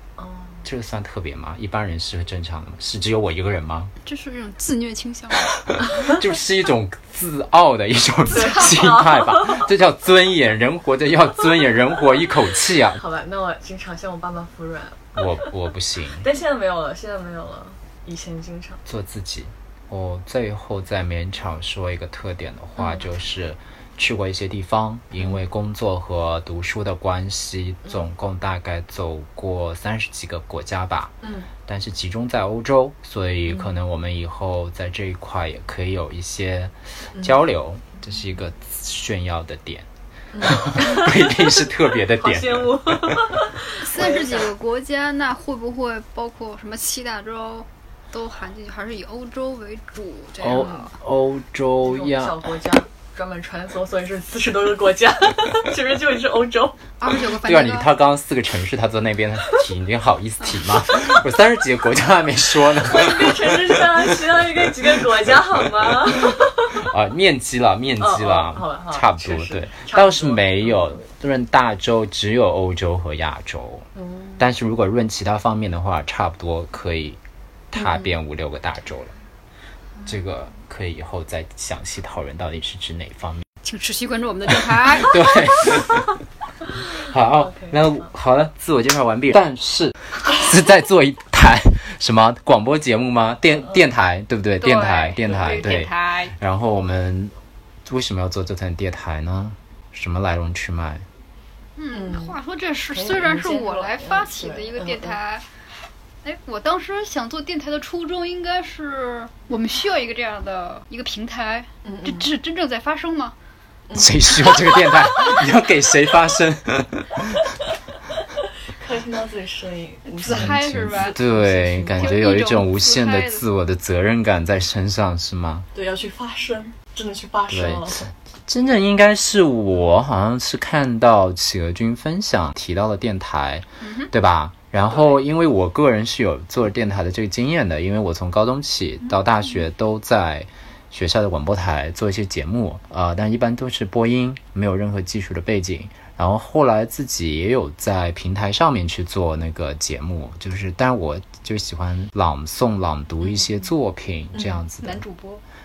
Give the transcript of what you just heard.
哦，这个算特别吗？一般人是正常的吗？是只有我一个人吗？这是一种自虐倾向。就是一种自傲的一种心态吧，这叫尊严。人活着要尊严，人活一口气啊！好吧，那我经常向我爸妈服软，我我不行，但现在没有了，现在没有了，以前经常。做自己。我最后在勉强说一个特点的话，就是去过一些地方，因为工作和读书的关系，总共大概走过三十几个国家吧。嗯，但是集中在欧洲，所以可能我们以后在这一块也可以有一些嗯交流，这是一个炫耀的点， 不一定是特别的嗯好点。羡慕。三十几个国家，那会不会包括什么七大洲都含进去？还是以欧洲为主这样欧啊？欧洲这种呀小，国家专门穿梭，所以是四十多个 国家， 其实就是欧洲。二十九个梵对啊，蒂你冈他刚刚四个城市他坐那边他提，你好意思提 吗？我三十几个国家还没说呢，变成是相需要一个几个国家好吗？啊，面积了，面积哦哦好了好了差不多是是对，差不多倒是没有论大洲，只有欧洲和亚洲。嗯，但是如果论其他方面的话，差不多可以踏遍五六个大洲了。这个可以以后再详细讨论到底是指哪方 面。请持续关注我们的电台。对，好 OK，那好了，自我介绍完毕。但是是在做一台什么广播节目吗？电电台对不呃对？ 电台电台对电。台。然后我们为什么要做这台电台呢？什么来龙去脉？嗯，嗯话说这是哎虽然你是先我说来嗯发起对的一个嗯电嗯台，哎，我当时想做电台的初衷应该是我们需要一个这样的一个平台，嗯这这是真正在发生吗？谁需要这个电台？ 你要给谁发声？可以听到自己声音，无自限嗨是吧？对，感觉有一种无限的就一种自我的责任感在身上，是吗？对，要去发声，真的去发声了。真正应该是我，好像是看到企鹅君分享提到了电台，对吧？然后，因为我个人是有做电台的这个经验的，因为我从高中起到大学都在学校的广播台做一些节目，呃，但一般都是播音，没有任何技术的背景。然后后来自己也有在平台上面去做那个节目，就是，但我就喜欢朗诵、朗读一些作品这样子的。男主播，